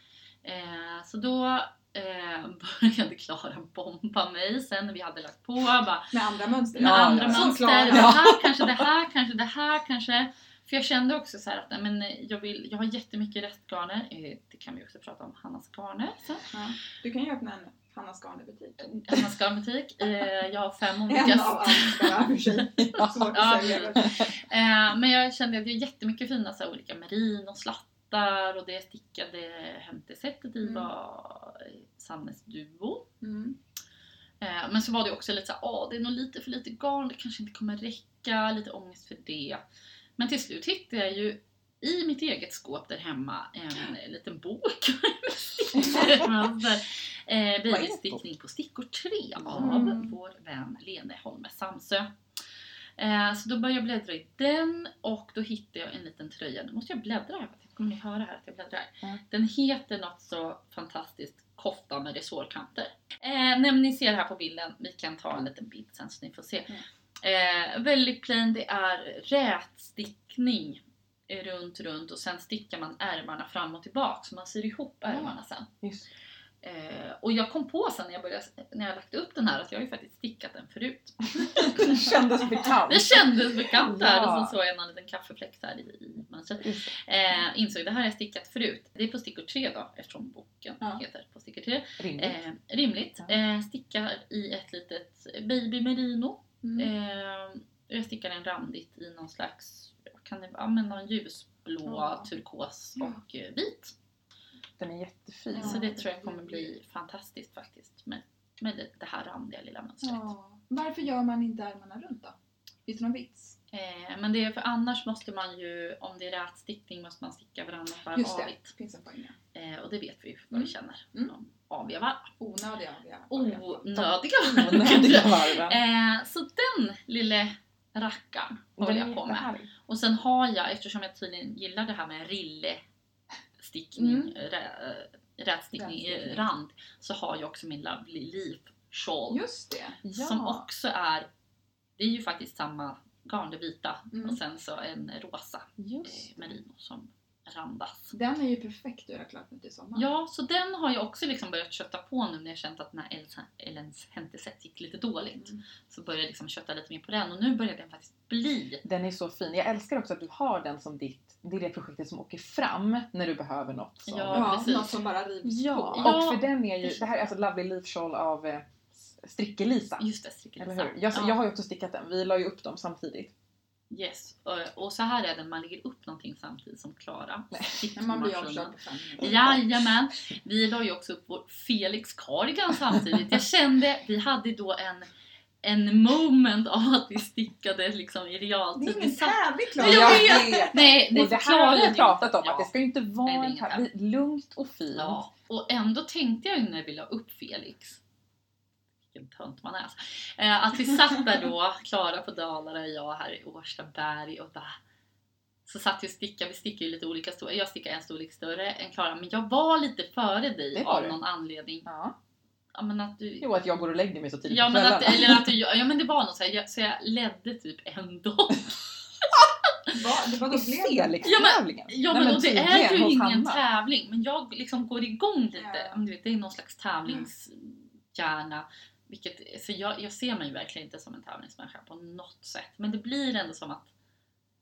Eh, så då eh, började Klara bomba mig sen när vi hade lagt på. Bara, Med andra mönster? med Ja, andra ja. Mönster. Det här kanske, det här kanske, det här kanske. För jag kände också så här att nej, men jag, vill, jag har jättemycket restgarner. Eh, Det kan vi också prata om Hannas garner sen. Ja. Du kan ju öppna Garner-butik. Hannas garnbutik. Eh, Jag har fem olika En av alla för sig. Svårt Ja, att sälja. Eh, men jag kände att det är jättemycket fina så här, olika merin och slattar och det stickade hämtesättet i Mm. var Sannes Duo. Mm. Eh, men så var det också lite såhär, åh det är nog lite för lite garn, det kanske inte kommer räcka, lite ångest för det. Men till slut hittade jag ju i mitt eget skåp där hemma en liten bok. eh, Babystickning på stickor 3 av Mm. vår vän Lene Holme Samsö. Eh, så då började jag bläddra i den och då hittade jag en liten tröja. Nu måste jag bläddra här, kommer ni höra här att jag bläddrar? Ja. Den heter något så fantastiskt kofta med resårkanter. Eh, nej, ni ser här på bilden, vi kan ta en liten bild sen så ni får se. Eh, väldigt plain, det är rätstickning runt, runt och sen stickar man ärmarna fram och tillbaka så man syr ihop ärmarna sen. Eh, och jag kom på sen när jag, började, när jag lagt upp den här att jag har ju faktiskt stickat den förut. Det kändes bekant. Det kändes bekant där Ja. och så såg jag någon liten kaffefläck där i, i det. Eh, insåg det här har jag stickat förut. Det är på stickor 3 då eftersom boken Ja. heter på stickor 3. Rimligt. Eh, rimligt. Ja. Eh, stickar i ett litet baby merino. Mm. Eh, jag stickar en randigt i någon slags, kan det vara, men någon ljusblå, Ja. turkos och eh, vit. Den är jättefin. Ja. Så det tror jag kommer bli fantastiskt faktiskt med, med det, det här randiga lilla mönstret. Ja. Varför gör man inte ärmarna runt då? Finns det någon vits? Eh, men det är för annars måste man ju, om det är rätstickning, måste man sticka varannan varv Just det, avigt. finns en poäng. Eh, och det vet vi ju vad Mm. vi känner Mm. aviga varv. Onödiga aviga. Onödiga Onödiga varv. eh, Så den lille rackaren håller jag på med. Och sen har jag, eftersom jag tydligen gillar det här med rille stickning, Mm. rä- rätstickning i Rätstickning. rand så har jag också min Lovely Leaf Shawl. Just det. Som också är, det är ju faktiskt samma garn, det vita Mm. och sen så en rosa Just eh, merino som randas. Den är ju perfekt att göra klart med till sommaren. Ja, så den har jag också liksom börjat kötta på nu när jag känt att den här Ellens- Henteset gick lite dåligt. Mm. Så började jag liksom kötta lite mer på den och nu börjar den faktiskt bli Den är så fin. Jag älskar också att du har den som ditt, det är det projektet som åker fram när du behöver något. Som, Ja, Ja, precis. något som bara rivs Ja, på. Ja. och för den är ju, det här är alltså Lovely Leaf Shawl av eh, Stricke-Lisa. Just det, strickelisa. Eller hur? Jag, jag har ju också stickat den. Vi la ju upp dem samtidigt. Yes. Och- Och så här är det när man lägger upp någonting samtidigt som Klara. Man blir avkörd på minuter. Jajamän! Vi la ju också upp vår Felix cardigan samtidigt. Jag kände, vi hade då en, en moment av att vi stickade liksom i Det realtid. är Vi ingen tävling Klara. Jag vet. Nej, det Och det här har vi pratat om, Ja. att det ska ju inte vara Nej, det är en tävling. Lugnt och fint. Ja, och ändå tänkte jag ju när vi la upp Felix vilken tönt man är alltså. eh, Att vi satt där då, Klara på Dalarna och jag här i Årstaberg och bara så satt vi och stickade, vi stickade ju lite olika storlek, jag stickade en storlek större än Klara men jag var lite före dig var av någon anledning. Ja. Ja men att du... Jo, att jag går och lägger mig så tidigt Ja men att, eller att du, ja men det var något så här, jag, så jag ledde typ ändå. Va, det var då. Felix-tävlingen. Ja Nej, men, det är ju ingen Hanna. tävling men jag liksom går igång lite. Ja. Men Du vet, det är någon slags tävlingshjärna. Vilket, så jag, jag ser mig verkligen inte som en tävlingsmänniska på något sätt. Men det blir ändå som att